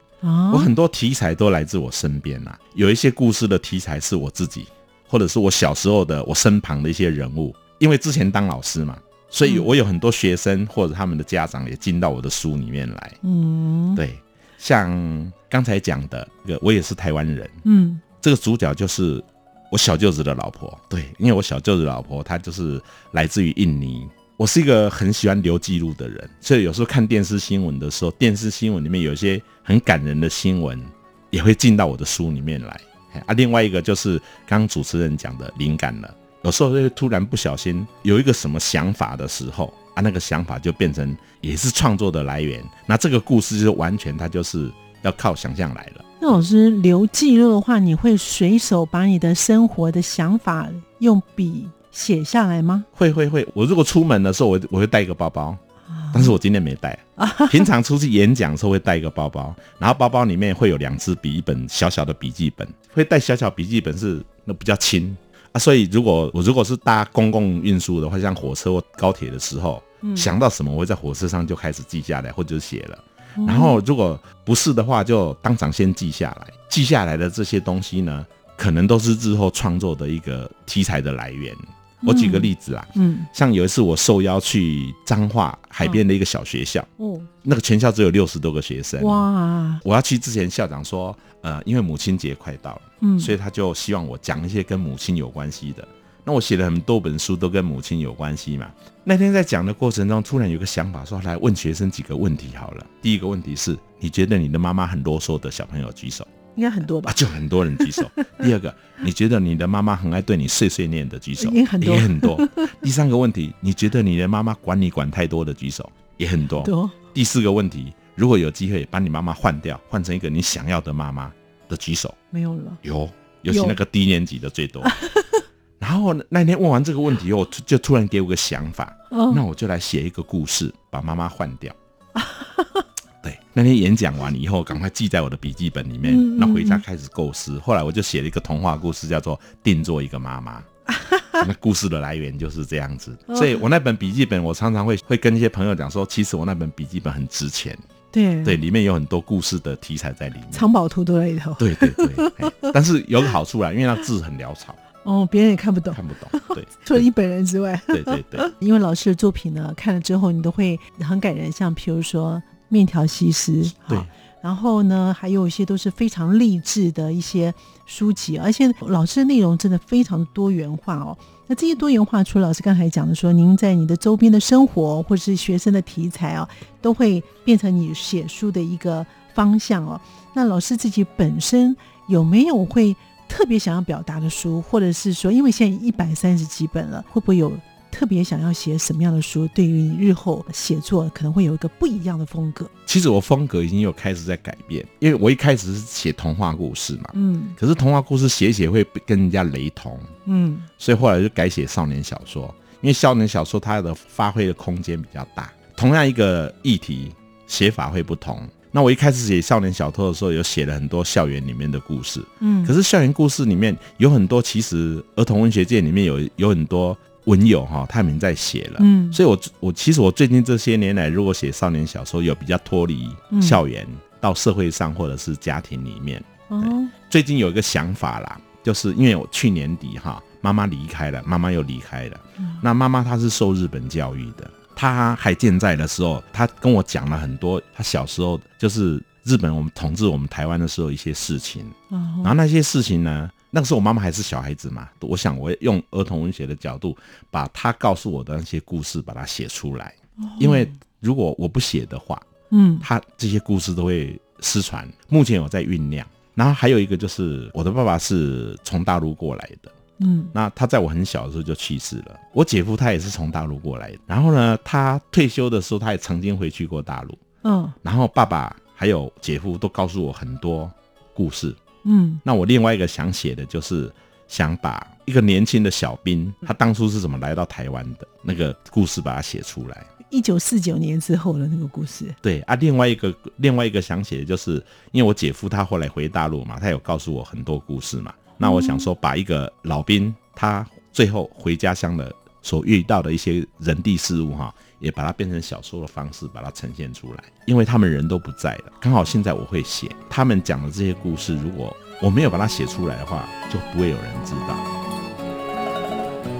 哎啊我很多题材都来自我身边呐、有一些故事的题材是我自己，或者是我小时候的我身旁的一些人物。因为之前当老师嘛，所以嗯我有很多学生或者他们的家长也进到我的书里面来。嗯对，像刚才讲的，那个我也是台湾人，嗯这个主角就是我小舅子的老婆。对，因为我小舅子的老婆她就是来自于印尼。我是一个很喜欢留记录的人，所以有时候看电视新闻的时候，电视新闻里面有一些很感人的新闻，也会进到我的书里面来。哎啊，另外一个就是刚刚主持人讲的灵感了，有时候会突然不小心有一个什么想法的时候啊，那个想法就变成也是创作的来源。那这个故事就完全它就是要靠想象来了。那老师留记录的话，你会随手把你的生活的想法用笔写下来吗？会会会，我如果出门的时候，我我会带一个包包，但是我今天没带。平常出去演讲的时候会带一个包包，然后包包里面会有两支笔，一本小小的笔记本，会带小小笔记本是那比较轻啊，所以如果我如果是搭公共运输的话，像火车或高铁的时候，想到什么我会在火车上就开始记下来或者写了。然后如果不是的话，就当场先记下来。记下来的这些东西呢，可能都是日后创作的一个题材的来源。我举个例子啊，嗯，像有一次我受邀去彰化海边的一个小学校，哦，那个全校只有六十多个学生。哇，我要去之前，校长说，呃，因为母亲节快到了，嗯，所以他就希望我讲一些跟母亲有关系的。那我写了很多本书，都跟母亲有关系嘛。那天在讲的过程中，突然有个想法说，来问学生几个问题好了。第一个问题是，你觉得你的妈妈很啰嗦的小朋友举手应该很多吧啊，？就很多人举手。第二个，你觉得你的妈妈很爱对你碎碎念的举手，也很多也很多。第三个问题，你觉得你的妈妈管你管太多的举手，也很多。多，第四个问题，如果有机会把你妈妈换掉，换成一个你想要的妈妈的举手，没有了。有，尤其那个低年级的最多。 然后呢那天问完这个问题后，就就突然给我个想法，那哦，我就来写一个故事，把妈妈换掉。 对，那天演讲完以后，赶快记在我的笔记本里面嗯嗯，那回家开始构思。后来我就写了一个童话故事，叫做《定做一个妈妈》。 那故事的来源就是这样子，嗯所以我那本笔记本，我常常会会跟一些朋友讲说，其实我那本笔记本很值钱，对对，，里面有很多故事的题材在里面。藏宝图都在里头。对对对，嘿但是有个好处啦，因为那字很潦草，哦，别人也看不懂，看不懂。 对，除了你本人之外，对对对， 因为老师的作品呢，看了之后你都会很感人，像譬如说《面条西施》对啊，然后呢，还有一些都是非常励志的一些书籍，而且老师的内容真的非常多元化哦。那这些多元化，除了老师刚才讲的说，您在你的周边的生活或者是学生的题材哦，都会变成你写书的一个方向哦。那老师自己本身有没有会特别想要表达的书，或者是说，因为现在一百三十几本了，会不会有特别想要写什么样的书？对于你日后写作可能会有一个不一样的风格。其实我风格已经有开始在改变，因为我一开始是写童话故事嘛，嗯可是童话故事写一写会跟人家雷同，嗯，所以后来就改写少年小说，因为少年小说它的发挥的空间比较大，同样一个议题写法会不同。那我一开始写少年小说的时候，有写了很多校园里面的故事，嗯可是校园故事里面有很多，其实儿童文学界里面有有很多文友哈，他们已经在写了。嗯所以我我其实我最近这些年来，如果写少年小说，有比较脱离嗯校园、到社会上或者是家庭里面。哦，最近有一个想法啦，就是因为我去年底哈，妈妈离开了，妈妈又离开了。嗯那妈妈她是受日本教育的，她还健在的时候，她跟我讲了很多她小时候就是日本我们统治我们台湾的时候一些事情。然然后那些事情呢，那个时候我妈妈还是小孩子嘛，我想我用儿童文学的角度，把她告诉我的那些故事把它写出来，因为如果我不写的话，嗯她这些故事都会失传。目前有在酝酿。然后还有一个就是，我的爸爸是从大陆过来的，嗯那他在我很小的时候就去世了。我姐夫他也是从大陆过来的，然后呢，他退休的时候他也曾经回去过大陆。嗯然后爸爸还有姐夫都告诉我很多故事，嗯那我另外一个想写的就是想把一个年轻的小兵，他当初是怎么来到台湾的那个故事，把它写出来。一九四九年之后的那个故事，对啊，另外一个另外一个想写的就是，因为我姐夫他后来回大陆嘛，他有告诉我很多故事嘛。那我想说，把一个老兵他最后回家乡的所遇到的一些人地事物哈，也把它变成小说的方式把它呈现出来。因为他们人都不在了，刚好现在我会写他们讲的这些故事，如果我没有把它写出来的话，就不会有人知道。